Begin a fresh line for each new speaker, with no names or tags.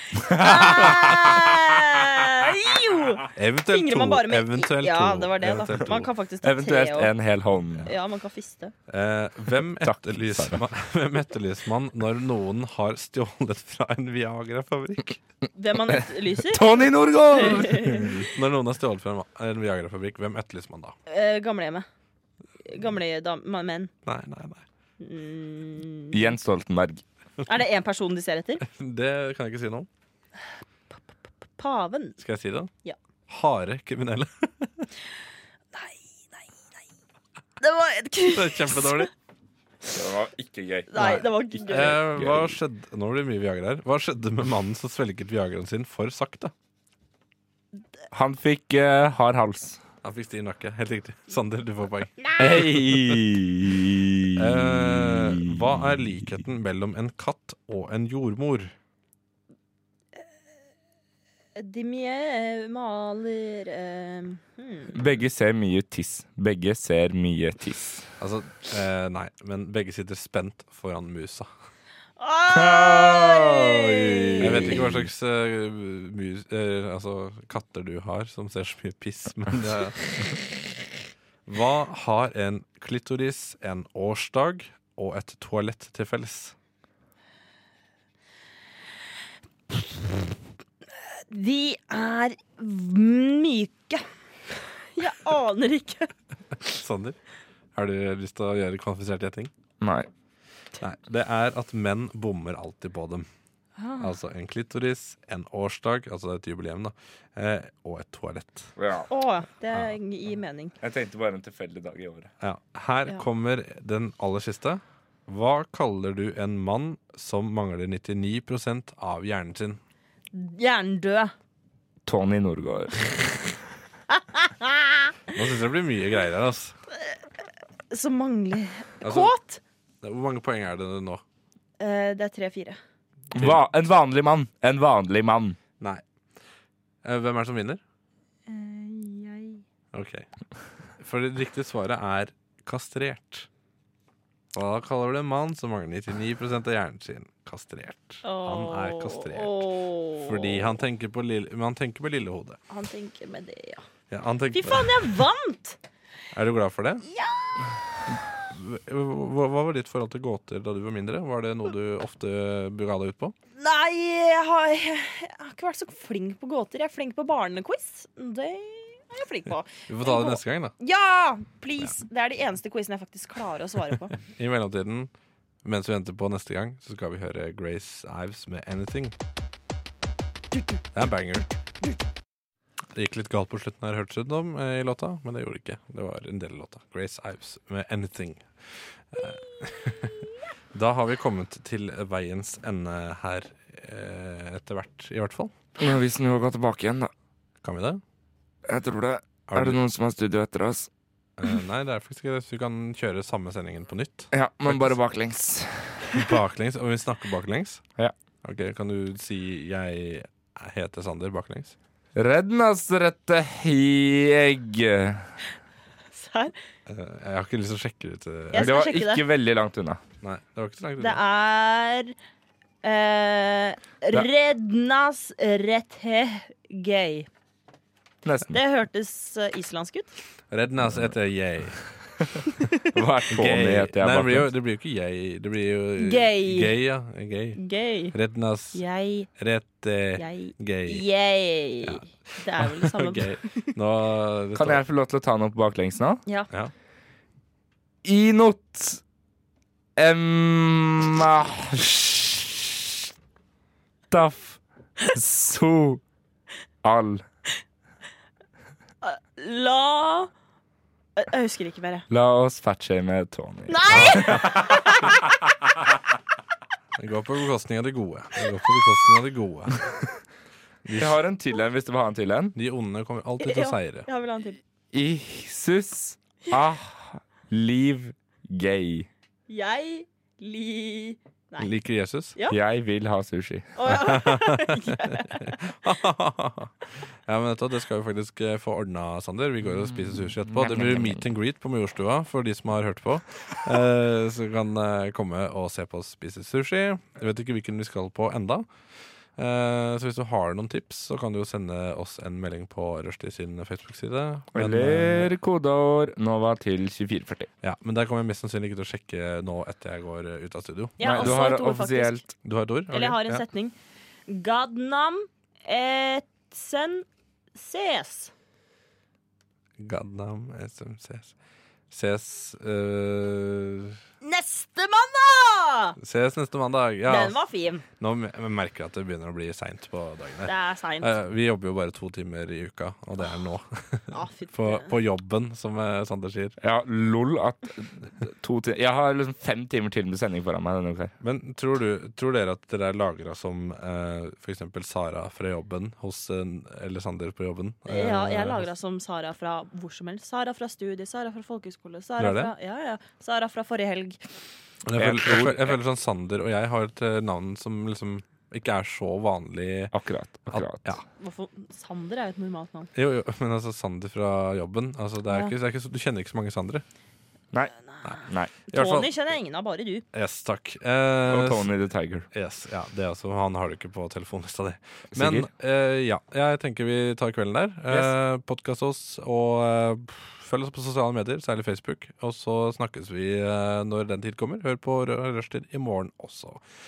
Nei! Jo!
Eventuelt
Fingrer
to.
man bare med
Eventuelt
Ja,
to.
det var det, da.
Eventuelt to.
Man kan faktisk ta
Eventuelt
tre og
en hel hånd.
Ja, man kan fiste.
Eh, hvem,
Takk,
etterlyser
Sara.
man, hvem etterlyser man når noen har stjålet fra en Viagra-fabrikk?
Hvem man etterlyser?
Tony Norgård!
Når noen har stjålet fra en, en Viagra-fabrikk, hvem etterlyser man da?
Eh, Gamlehjemmet. Gamle dam- ma- menn.
Nei, nei, nei.
Mm.
Jens Stoltenberg.
Er det én person de ser etter?
Det kan jeg ikke si noe om.
Paven.
Skal jeg si det?
Ja.
Harde kriminelle.
Det var et
Det er kjempedårlig.
Det var ikke gøy.
Nei, det var ikke gøy.
Eh, hva skjedde Nå blir det mye Viagra her. Hva skjedde med mannen som svelget Viagraen sin for sakte?
Han fikk eh, hard hals.
Han fikk stiv nakke. Helt riktig. Sander, du får poeng.
Hei!
Eh, hva
Mm.
er likheten mellom en katt og en jordmor?
Dimie maler eh, hmm.
Begge ser mye tiss. Begge ser mye tiss.
Altså, eh, nei, men begge sitter spent foran musa. Jeg vet ikke hva slags eh, mus, eh, altså, katter du har som ser så mye piss, men det er Hva har en klitoris, en årsdag og et toalett til felles?
De er myke. Jeg aner ikke.
Sander, har du lyst til å gjøre kvalifisert gjetting?
Nei.
Nei. Det er at menn bommer alltid på dem.
Ah.
Altså en klitoris, en årsdag, altså et jubileum, da, eh, og et toalett.
Å, det
Ah.
gir mening.
Jeg tenkte bare en tilfeldig dag i året.
Ja. Her
Ja.
kommer den aller siste. Hva kaller du en mann som mangler 99 av hjernen sin?
Hjernedød.
Tony Norgård.
Nå syns jeg det blir mye greier her. Altså.
Som mangler
Altså,
Kåt!
Hvor mange poeng er det nå?
Eh, det er tre-fire.
Va en vanlig mann. En vanlig mann.
Nei. Eh, Hvem er det som vinner?
Eh,
Ok. For det riktige svaret er kastrert. Hva kaller du en mann som mangler 99 av hjernen sin? Kastrert. Han er kastrert. Fordi han tenker på lille, men han tenker på lillehodet.
Han tenker med det, ja.
Ja, han tenker
Fy
på-
faen, jeg vant!
Er du glad for det? Ja! Hva, hva var ditt forhold til gåter da du var mindre? Var det noe du ofte ga deg ut på?
Nei, jeg har, jeg har ikke vært så flink på gåter. Jeg er flink på barnequiz. Det er jeg flink på.
Vi får ta det neste gang, da.
Ja! Please! Det er de eneste quizene jeg faktisk klarer å svare på.
I mellomtiden, mens vi venter på neste gang, så skal vi høre Grace Ives med 'Anything'. Det er en banger. Det gikk litt galt på slutten her, hørtes det ut som, eh, i låta, men det gjorde det ikke. Det var en del av låta. Grace Ives med 'Anything'. Eh, Da har vi kommet til veiens ende her eh, etter hvert, i hvert fall.
Men hvis vi går tilbake igjen, da.
Kan vi det?
Jeg tror det.
Har
Er det
du-
noen som har studio etter oss?
Eh, Nei, det er faktisk ikke det. Så vi kan kjøre samme sendingen på nytt.
Ja, men bare baklengs.
Baklengs, og vi snakker baklengs?
Ja.
Ok, Kan du si 'jeg heter Sander' baklengs?
Rednasrette heg.
Serr?
Eh, Jeg har ikke lyst til å sjekke ut eh,
Jeg skal
Det var
sjekke
ikke
det.
veldig langt unna.
Nei, det var ikke så langt
Det
unna.
er eh, Rednas rette gay.
Nesten.
Det hørtes eh, islandsk ut.
Rednas heter jeg.
Hva er Tony
Gay. Nei,
heter jeg
det blir, jo,
baklengs?
det blir jo ikke jeg. Det blir jo eh,
Gay.
Gay, ja. Gay.
Gay.
Rednas
Jeg,
rette
jeg,
gay.
jeg. Det er vel det samme.
Ok, Nå det
Kan
står-
jeg få lov til å ta den opp baklengs nå?
Ja.
sånn. Ja.
Inot Emma Staff So Al
La Jeg husker ikke mer, jeg.
La oss fatshame Tony.
Nei!
Det går på bekostning av det gode. Det går på bekostning av det gode.
Vi har en til en hvis du vil ha en til en.
De onde kommer alltid til å seire.
Ja, jeg vil ha en til.
Isus ah liv gay.
Jeg li... Nei.
Liker Jesus?
Ja.
Jeg vil ha sushi.
Å, ja.
ja, men dette, det skal vi faktisk eh, få ordna, Sander. Vi går og spiser sushi etterpå.
Mm.
Det blir meet and greet på Majorstua for de som har hørt på. Eh, så kan eh, komme og se på oss spise sushi. Jeg vet ikke hvilken vi skal på enda. Eh, så hvis du har noen tips, så kan du jo sende oss en melding på Rushdie sin Facebook-side. Men, eh,
Eller kodeord Nova til 2440.
ja, men der kommer jeg mest sannsynlig ikke til å sjekke nå etter jeg går eh, ut av studio.
Jeg har
Nei, du
også
har
et ord, faktisk.
offisielt
Du har et ord?
Eller jeg
Ok,
har en
ja.
setning. Gadnam etsen ses.
Goddamn SMCS. eh, Ses eh,
Neste mandag!
Ses neste mandag. Ja,
Den var fin.
Nå me- jeg merker jeg at det begynner å bli seint på dagen.
Det
her
er seint.
Eh, Vi jobber jo bare to timer i uka, og det er nå.
Ah, fy-
På, på jobben, som eh, Sander sier.
Ja, lol at to ti- Jeg har liksom fem timer til med sending foran meg denne uka. her.
Men tror, du, tror dere at dere er lagra som eh, for eksempel Sara fra jobben hos eh, Eller Sander på jobben? eh,
Ja, jeg er lagra
hos-
som Sara fra hvor som helst. Sara fra studiet, Sara fra folkehøyskole,
Du
Sara
er det?
fra, ja, ja. Sara fra forrige helg.
Men Jeg
Jeg
føler, jeg,
tror-
føler, jeg føler sånn Sander og jeg har et eh, navn som liksom ikke er så vanlig.
Akkurat.
At, ja.
Hvorfor? Sander er jo et normalt navn.
Jo, jo, men altså Sander fra jobben altså, det er
Ja.
ikke, det er ikke, så- Du kjenner ikke så mange Sandre?
Nei.
I hvert fall-
Tony kjenner jeg ingen av, bare du.
Yes, takk.
Og Tony the Tiger.
Yes, ja, det er altså, Han har du ikke på telefonlista di.
Sikker?
Men eh, ja, jeg tenker vi tar kvelden der. Uh, Podkast oss, og eh, følg oss på sosiale medier, særlig Facebook. Og så snakkes vi eh, når den tid kommer. Hør på Rø- Rushtid i morgen også.